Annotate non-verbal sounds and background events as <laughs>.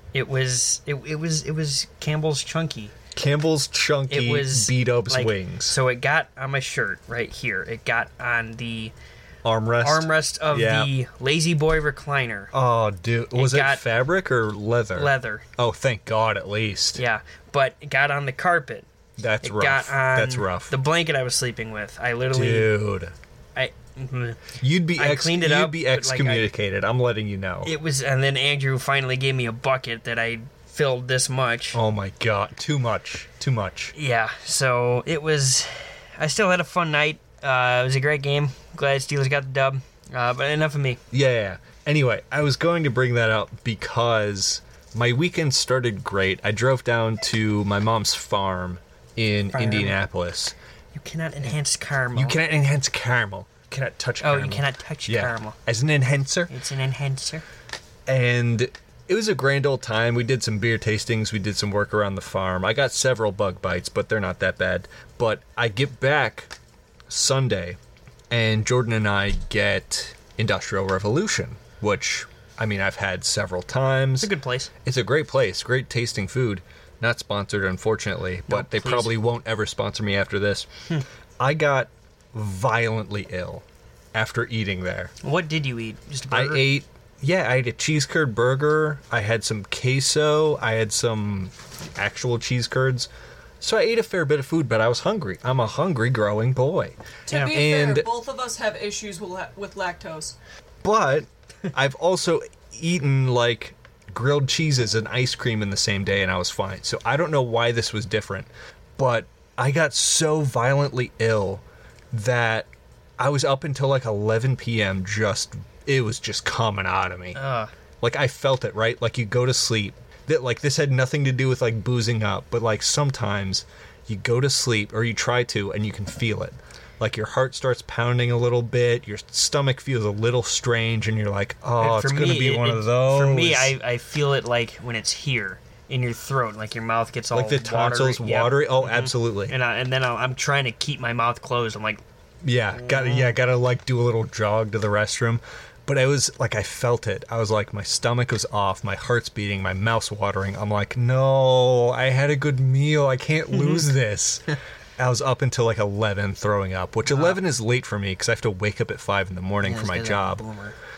It was it, it was it was Campbell's Chunky. Campbell's chunky it was beat up's like- wings. So it got on my shirt right here. It got on the armrest. armrest of Yeah. the lazy boy recliner. Oh, dude, was it, got- fabric or leather? Leather. Oh, thank God, at least. Yeah. But it got on the carpet. that's It rough. got on that's rough, the blanket I was sleeping with. I literally dude. I mhm. You'd be I ex- cleaned it you'd up, but, be like, I- excommunicated. I'm letting you know. it was and then Andrew finally gave me a bucket that I filled this much. oh my God, too much, too much. Yeah, so it was. I still had a fun night. Uh, it was a great game. Glad Steelers got the dub. Uh, but enough of me. Yeah, yeah. Anyway, I was going to bring that up because my weekend started great. I drove down to my mom's farm in Farm. Indianapolis. You cannot enhance caramel. You cannot enhance caramel. You cannot touch Oh, you caramel. cannot touch yeah. caramel. As an enhancer. It's an enhancer. and it was a grand old time. We did some beer tastings, we did some work around the farm. I got several bug bites, but they're not that bad. But I get back Sunday, and Jordan and I get Industrial Revolution, which I mean I've had several times. It's a good place. It's a great place, great tasting food. Not sponsored, unfortunately, but they please. probably won't ever sponsor me after this. Hmm. I got violently ill after eating there. What did you eat? Just a I burger? ate, yeah, I ate a cheese curd burger. I had some queso. I had some actual cheese curds. So I ate a fair bit of food, but I was hungry. I'm a hungry growing boy. To Yeah. be And- fair, both of us have issues with, la- with lactose. But I've also eaten like grilled cheeses and ice cream in the same day, and I was fine. So I don't know why this was different, but I got so violently ill that I was up until like 11 p.m. Just it was just coming out of me. Ugh. like I felt it, right? Like you go to sleep. That like this had nothing to do with like boozing up, but like sometimes you go to sleep or you try to and you can feel it. Like your heart starts pounding a little bit, your stomach feels a little strange, and you're like, "Oh, For it's going to me, be it- one it- of those." For me, I, I feel it like when it's here in your throat, like your mouth gets all like the tonsils watery. Yeah. watery. Oh, absolutely. And I, and then I'll, I'm trying to keep my mouth closed. I'm like, Yeah, gotta yeah, gotta like do a little jog to the restroom. But I was like, I felt it. I was like, my stomach was off, my heart's beating, my mouth's watering. I'm like, no, I had a good meal. I can't Mm-hmm. lose <laughs> this. I was up until like 11 throwing up, which 11 is late for me because I have to wake up at 5 in the morning Uh-huh. "Yeah, for this my guy's a job. Boomer.